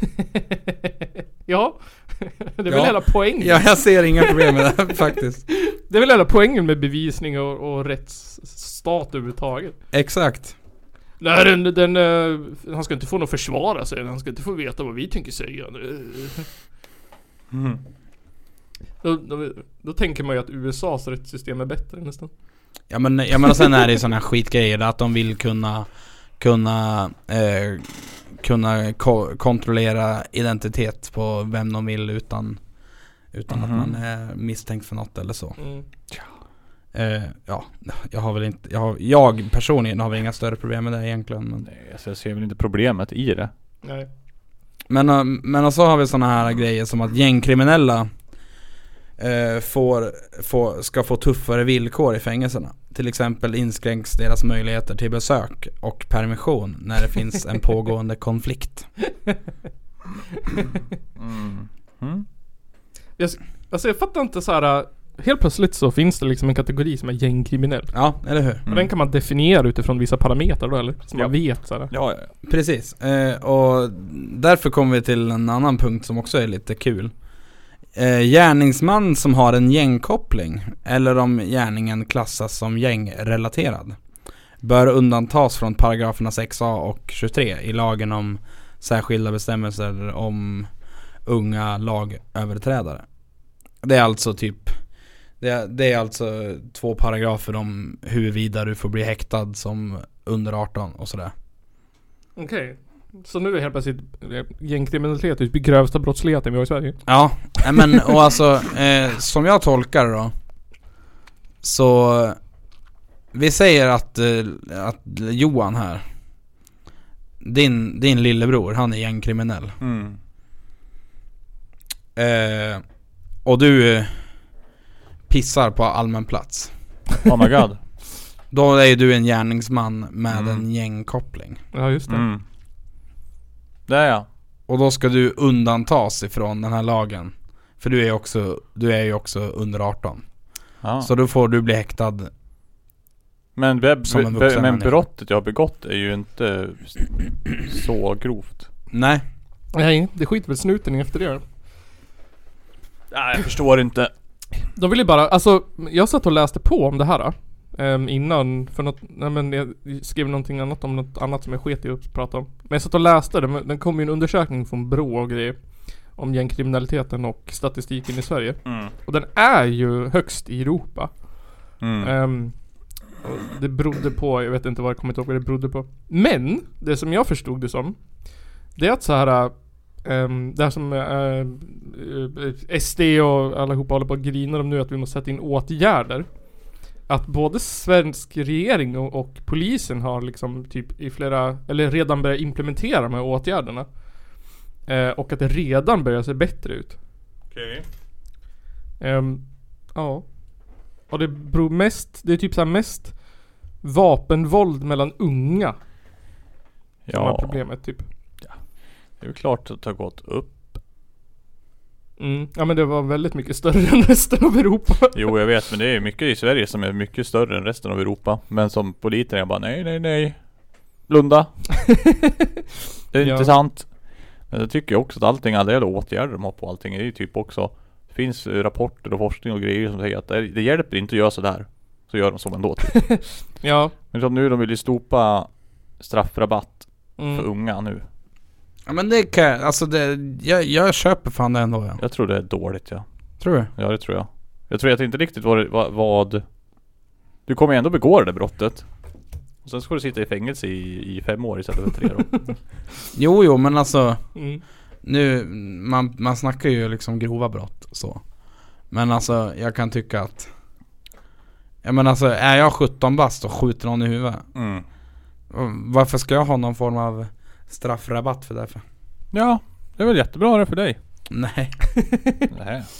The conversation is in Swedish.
ja. det är väl Ja. hela poängen. Ja, jag ser inga problem med det här, faktiskt. Det är väl hela poängen med bevisning och, och rättsstat överhuvudtaget. Exakt. Nej den, den, eh, han ska inte få någon försvara sig. Han ska inte få veta vad vi tänker säga. Eh. Mm. Då, då, då tänker man ju att USAs rättssystem är bättre nästan. Ja men, ja, men och sen är det ju sådana här skitgrejer där att de vill kunna kunna eh, kunna ko- kontrollera identitet på vem de vill utan utan Mhm. att man är misstänkt för något eller så. Mm. Eh, ja, jag har väl inte, jag, har, jag personligen har väl inga större problem med det egentligen. Men, Nej, alltså jag ser väl inte problemet i det. Nej. men, eh, men och så har vi sådana här grejer som att gängkriminella eh, får, får, ska få tuffare villkor i fängelserna. Till exempel inskränks deras möjligheter till besök och permission när det finns en pågående konflikt. Mm. Mm. Alltså jag fattar inte så här. eh, Helt plötsligt så finns det liksom en kategori som är gängkriminell. Ja, eller hur? Och den kan man definiera utifrån vissa parametrar då eller? Som man vet så här. Mm. Ja, ja, Precis, eh, och därför kommer vi till en annan punkt som också är lite kul. Eh, gärningsman som har en gängkoppling, eller om gärningen klassas som gängrelaterad, bör undantas från paragraferna 6a och 23 i lagen om särskilda bestämmelser om unga lagöverträdare. Det är alltså typ det är, det är alltså två paragrafer om huruvida du får bli häktad som under 18 och sådär. Okej. Så nu är helt plötsligt eh, gängkriminalitet typ grövsta brottsligheten vi har i Sverige. Ja, nej men och alltså eh, som jag tolkar det då Så Vi säger att, eh, att Johan här din, din lillebror, han är gängkriminell Mm. eh, Och du eh, pissar på allmän plats Oh my god. Då är ju du en gärningsman med Mm. en gängkoppling Ja just det. Mm. Där ja. Och då ska du undantas ifrån den här lagen För du är ju också, du är ju också under 18 ja. Så då får du bli häktad men be, Som be, en be, vuxen men människa. brottet jag har begått är ju inte s- så grovt. Nej Nej, det skiter väl snuten i efter det. Nej, jag förstår inte. De ville bara, alltså jag satt och läste på om det här. ehm, innan, för något, nej men jag skrev någonting annat om något annat som jag sket i att prata om. Men jag satt och läste det, men den kom ju en undersökning från Brå och grejer. Om gängkriminaliteten och statistiken i Sverige. Mm. Och den är ju högst i Europa. Mm. Ehm, och det berodde på, jag vet inte vad jag kommer inte ihåg vad det berodde på. Men, det som jag förstod det som. Det är att så här. ehm, det här som eh, eh, SD och allihopa håller på och grinar om nu att vi måste sätta in åtgärder. Att både svensk regering och, och polisen har liksom typ i flera, eller redan börjat implementera de här åtgärderna. Eh, och att det redan börjar se bättre ut. Okej. Ehm, ja. Och det beror mest, det är typ såhär mest vapenvåld mellan unga som är Ja, problemet typ. det är ju klart att det har gått upp. Mm. Ja men det var väldigt mycket större än resten av Europa. Jo jag vet men det är mycket i Sverige som är mycket större än resten av Europa Men som politiker jag bara nej nej nej Blunda Det är Ja. inte sant Men jag tycker också att allting, alla jävla åtgärder de har på allting är ju typ också Det finns eh, rapporter och forskning och grejer som säger att det, det hjälper inte att göra sådär Så gör de så ändå typ. Ja. Men som nu de vill ju slopa straffrabatt för Mm. unga nu Ja men det kan jag, alltså det, jag, jag köper fan det ändå ja. Jag tror det är dåligt ja Tror du? Ja det tror jag Jag tror att det inte riktigt vad, vad, vad Du kommer ju ändå begå det där brottet och sen ska du sitta i fängelse i, i fem år istället för tre då. Jo jo men alltså, Mm. nu, man, man snackar ju liksom grova brott och så Men alltså jag kan tycka att Ja men alltså är jag 17 bast och skjuter någon i huvudet Mm. Varför ska jag ha någon form av straffrabatt för därför? Ja, det är väl jättebra det för dig. Nej Nej.